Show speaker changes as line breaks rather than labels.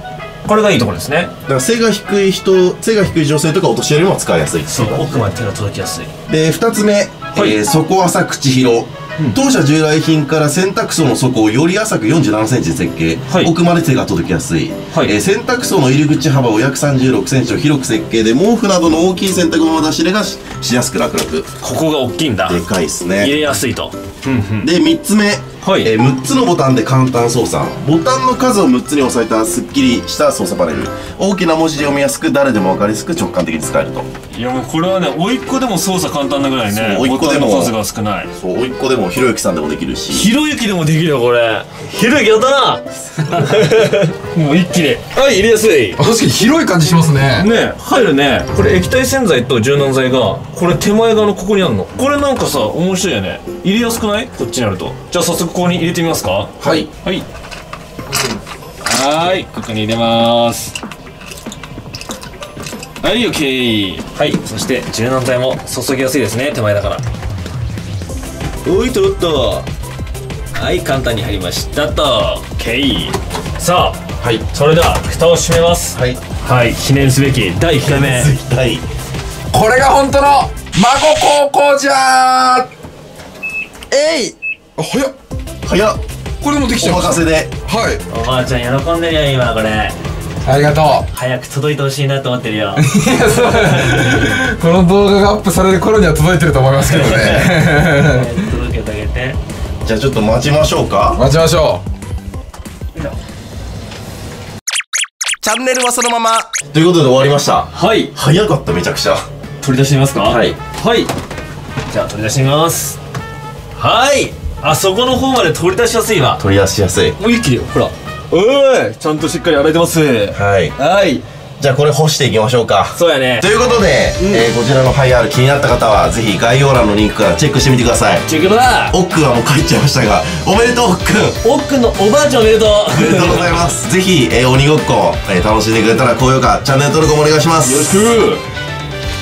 これがいいところですね。
だから背が低い人背が低い女性とかお年寄りも使いやすいっていう。
奥まで手が届きやすい。
で2つ目、えー底浅口広当社従来品から洗濯槽の底をより浅く4 7センチで設計、
はい。
奥まで手が届きやすい、
はい。
えー洗濯槽の入り口幅を約3 6センチと広く設計で毛布などの大きい洗濯物の出し入れがししやすく楽々。
ここが大きいんだ。
でかいっすね。
入れやすいと。
で3つ目、
はい。
えー6つのボタンで簡単操作。ボタンの数を6つに抑えたすっきりした操作パネル。大きな文字で読みやすく誰でも分かりやすく直感的に使えると。
いやもうこれはね甥っ子でも操作簡単なぐらいね
そう甥っ子でも。
ボタンの数が少ない。
そう甥っ子でもひろゆきさんでもできるし。
ひろゆきでもできるよこれ。ひろゆきやったな。もう一気に。はい入れやすい。
確かに広い感じしますね。
ね入るね。これ液体洗剤と柔軟剤がこれ手前側のここにあるの。これなんかさ面白いよね。入れやすくない？こっちにあると。じゃあ早速ここに入れてみますか？
はい。
はい。はーい。ここに入れます。はいオッケーはい。そして柔軟剤も注ぎやすいですね。手前だから。おいとろっとはい簡単に入りましたと。オッケーさあ
はい。
それでは蓋を閉めます。
はい。
はい記念すべき。第1回目。
はい
これが本当の孫高校じゃーえい。あ早っ
早っ
これでもできちゃ
お
いまし
任せで。
たはい。
おばあちゃん喜んでるよ今これ。
ありがとう。
早く届いてほしいなと思ってるよ。
いやそうこの動画がアップされる頃には届いてると思いますけどね。
届けてあげて
じゃあちょっと待ちましょうか。
待ちましょ
チャンネルはそのまま。ということで終わりました。
はい。
早かっためちゃくちゃ。
取り出してみますか？
はい。
はい。じゃあ取り出してみます。はいあそこの方まで取り出しやすいわ。
取り出しやすい。
もう一気にほら。おいちゃんとしっかり洗えてます
はい。
はい。
じゃあこれ干していきましょうか。
そうやね。
ということで、えーこちらのハイアール気になった方はぜひ概要欄のリンクからチェックしてみてください。
チェックだ。
奥はもう帰っちゃいましたがおめでとう奥くん。
奥のおばあちゃんおめでとう。
おめでとうございます。ぜひ、えー鬼ごっこ、えー楽しんでくれたら高評価チャンネル登録もお願いします。
よろしく